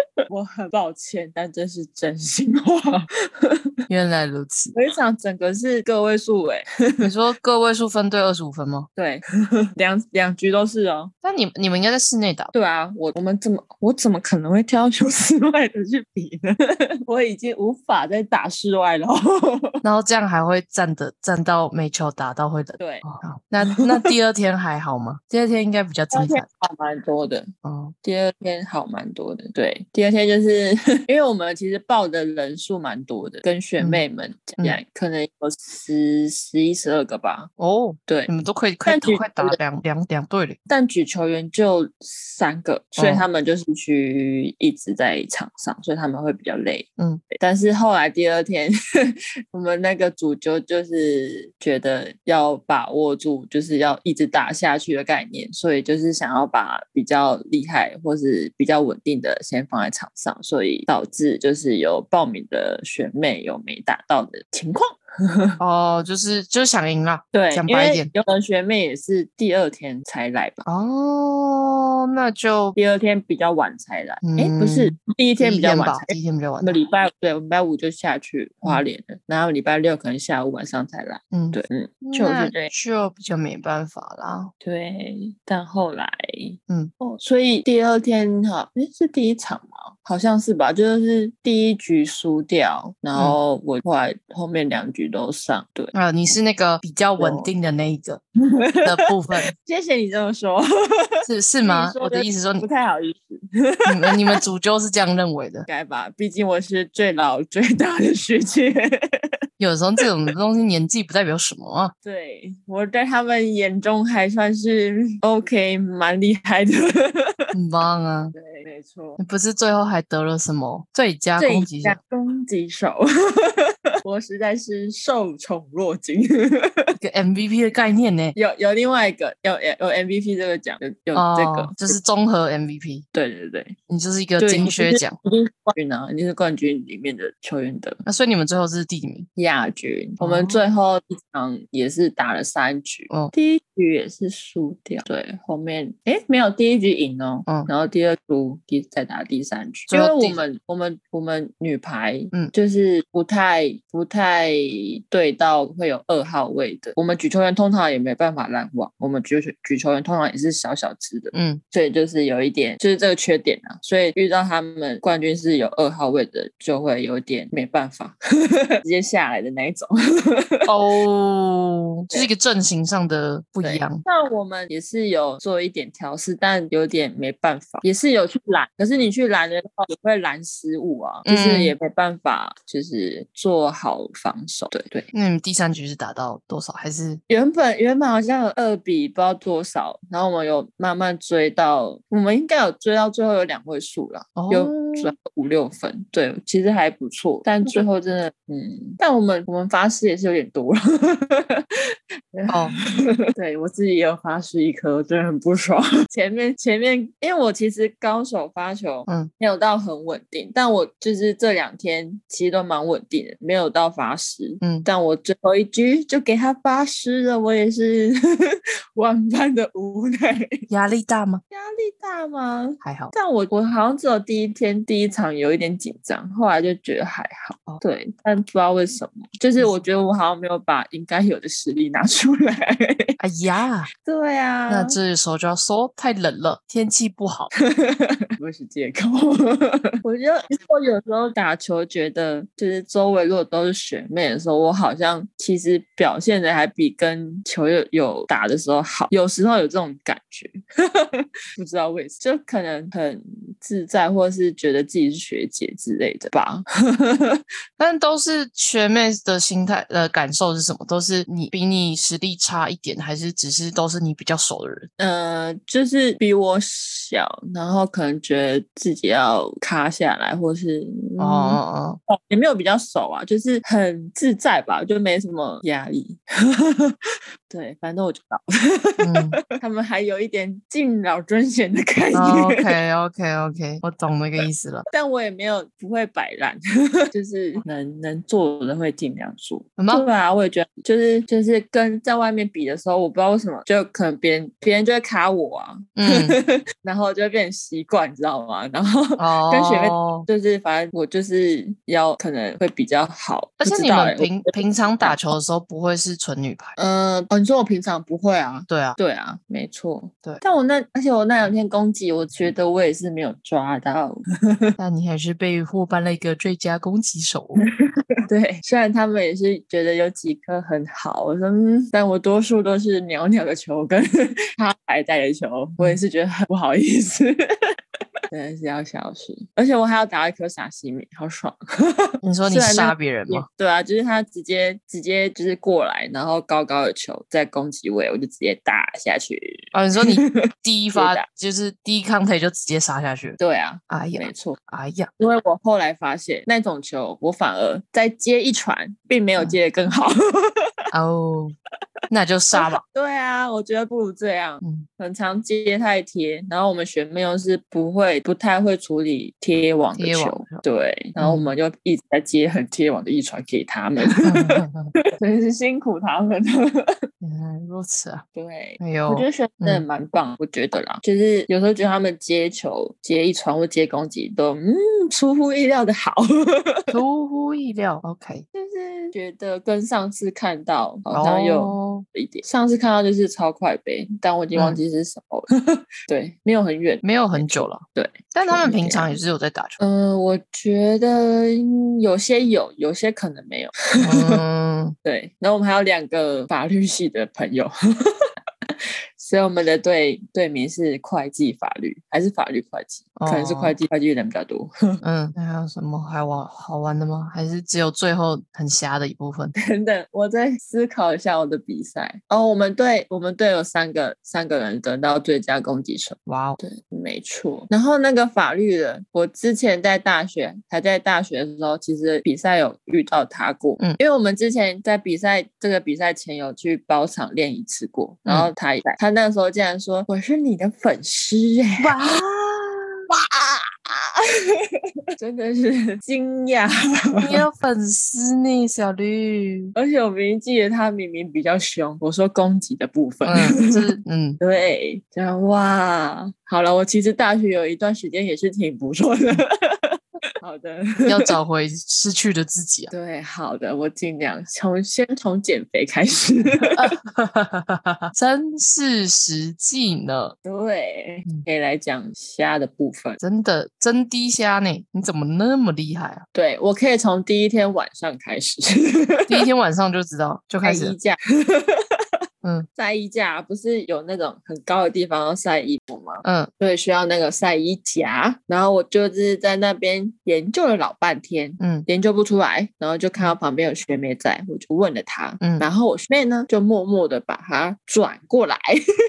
我很抱歉，但这是真心话。 原来如此。我一场整个是个位数哎、你说个位数分对二十五分吗？对， 两两局都是哦。但你你们应该在室内打吧，对啊，我我们怎么我怎么可能会挑球 室外的去比呢？ 我已经无法再打室外了。 然后这样还会站的站到没球打到会冷。对，哦好那那第二天还好吗？第二天应该比较第二精天彩好蛮多的，哦。第二天好蛮多的。对，第二天就是 因为我们其实报的人数蛮多的，跟学妹们加起来、可能有十十一十二个吧。哦，对你，们都可以快但其快打实两两两队了。但举球员就三个，所以哦他们就是去一直在场上，所以他们会比较累。嗯对，但是后来第二天， 我们那个主就就是觉得要把握住，就是要一直打下去的概念，所以就是想要把比较厉害或是比较稳定的先放在场上，所以导致就是有报名的学妹有没打到的情况。哦，就是就是想赢啦。对，讲因白一为点有的学妹也是第二天才来吧。哦，那就第二天比较晚才来，哎、不是嗯第一天第比一较天晚吧才，第一天比较我晚打。们礼拜对，我们礼拜五就下去花莲了，然后礼拜六可能下午晚上才来。嗯，对，嗯，就是那这样就比较没办法啦。对，但后来，嗯，哦，所以第二天哈，诶，是第一场吗？好像是吧，就是第一局输掉，然后我后来后面两局都上。对，啊，你是那个比较稳有定的那一 个的部分，谢谢你这么说，是是吗？说我的的意思说你 不太好意思， 你们你们主就是这样认为的应。该吧，毕竟我是最老最大的学姐。有时候这种东西年纪不代表什么啊。对，我在他们眼中还算是 OK，蛮厉害的。 很棒啊！对，没错。你不是最后还得了什么最佳这攻一击手下？攻击手， 我实在是受宠若惊。 一个 MVP 的概念呢？有有另外一个有有有 MVP 这个奖，有有嗯这个，哦，就是综合 MVP，对对对，你就是一个对金你靴是奖。你是冠军啊，你是冠军里面的球员的那所以你们最后是第几名？亚军。我哦们最后一场也是打了三局，哦第一局也是输掉，对，后面诶没有第一局赢哦，嗯然后第二局第再打第三局，最因后为我第们我们我们女排，嗯就是不太不太对到会有二号位的，我们举球员通常也没办法拦网，我们举球举球员通常也是小小只的， 嗯，所以就是有一点，就是这个缺点啊，所以遇到他们冠军是有二号位的，就会有点没办法， 直接下来的那一种。 哦，就是一个阵型上的不一对样。那我们也是有做一点调试，但有点没办法，也是有去拦，可是你去拦的话，也会拦失误啊，就是嗯也没办法，就是做好防守。对对，那你们第三局是打到多少？还是原本原本好像有二比不知道多少，然后我们有慢慢追到，我们应该有追到最后有两位数了，哦有追到五六分，对，其实还不错，但最后真的，嗯，但我们我们发誓也是有点多了， 哦，对我自己也有发誓一颗，我真的很不爽。 前面前面，因为我其实高手发球，嗯，没有到很稳定，但我就是这两天其实都蛮稳定的，没有到罚失，嗯但我最后一局就给他罚失了，我也是 万般的无奈， 压力压力大吗？大吗？还好。但我我好像只有第一天第一场有一点紧张，后来就觉得还好。哦对，但不知道为什么，就是我觉得我好像没有把应该有的实力拿出来。 哎呀，对啊，那这时候就要说太冷了，天气不好。 不是借口。 我觉得我有时候打球觉得，就是周围如果都是学妹的时候，我好像其实表现的还比跟球友有打的时候好，有时候有这种感觉， 不知道为什么，就可能很自在，或是觉得自己是学姐之类的吧。但都是学妹的心态呃感受是什么？都是你比你实力差一点，还是只是都是你比较熟的人？呃，就是比我小，然后可能觉得自己要卡下来，或是嗯哦哦哦，也没有比较熟啊，就是很自在吧，就没什么压力。 对，反正我就老，哦，嗯他们还有一点敬老尊贤的概念。哦，OK OK OK，我 懂那个意思了。 但我也没有不会摆烂， 就是能能做的会尽量做。很棒对啊，我也觉得，就是就是跟在外面比的时候，我不知道为什么，就可能别人别人就会卡我啊，嗯， 然后就会变成习惯，你知道吗？然后 哦，跟学妹就是反正我就是要可能会比较好。而且不知你道们欸平平常打球的时候不会是纯女排？嗯、哦，你说我平常不会啊，对啊，对啊，没错，对但我那，而且我那两天攻击，我觉得我也是没有抓到。 但你还是被获颁了一个最佳攻击 手。对，虽然他们也是觉得有几颗很好，我说，嗯，但我多数都是鸟鸟的球跟 他白带的球，我嗯也是觉得很不好意思。 真的是要消失，而且我还要打一颗傻西米，好爽！你说你虽然那杀个别人吗？对啊，就是他直接直接就是过来，然后高高的球在攻击位，我就直接打下去。啊，你说你 第一发对的就是第一抗腿就直接杀下去了。对啊，哎呀没，错。哎呀，因为我后来发现那种球，我反而在接一传，并没有嗯接得更好。 哦，那就杀吧。 对啊，我觉得不如这样，嗯，很常接太贴，然后我们学妹又是不会、不太会处理贴网的贴网球的球，嗯对，然后我们就一直在接很贴网的一传给他们， 真是辛苦他们了。 原来如此啊！对。哎呦我觉，得学妹真的嗯蛮棒，我觉得啦，就是有时候觉得他们接球、接一传或接攻击都嗯出乎意料的好， 出乎意料。OK，就是觉得跟上次看到好像有哦一点，上次看到就是超快杯，但我已经忘嗯记是什么了。 对，没有很远。没有很久了。对，但他就们是平这常样也是有在打 球。嗯、我觉得有些有，有些可能没有。嗯，对，然后我们还有两个法律系的朋友， 所以我们的队队名是会计法律，还是法律会计？可能是哦会计，会计人比较多。 嗯，那还有什么还玩好玩的吗？还是只有最后很瞎的一部分？ 等等，我再思考一下我的比赛。哦，我们队我们队有三个三个人得到最佳攻击手，哇哦，对，没错。然后那个法律的，我之前在大学还在大学的时候，其实比赛有遇到他过，嗯因为我们之前在比赛这个比赛前有去包场练一次过，然嗯后他、他那时候竟然说我是你的粉丝哎、哇，真的是 惊讶。你有粉丝呢，小 绿。而且我明明记得他明明比较凶，我说攻击的部分，嗯，就是嗯， 对，这样哇，好了，我其实大学有一段时间也是挺不错的。 好的， 要找回失去的自己啊。 对，好的，我尽量从先从减肥开始。 真是实际呢，对嗯，可以来讲虾的部分。真的真低虾呢！你怎么那么厉害啊？对我可以从第一天晚上开始，第一天晚上就知道，就晒开始衣了。架。嗯，晒衣架不是有那种很高的地方要晒衣服吗？嗯，对，需要那个晒衣夹。然后我就是在那边研究了老半天，嗯，研究不出来，然后就看到旁边有学妹在，我就问了她，嗯然后我学妹呢就默默的把它转过来，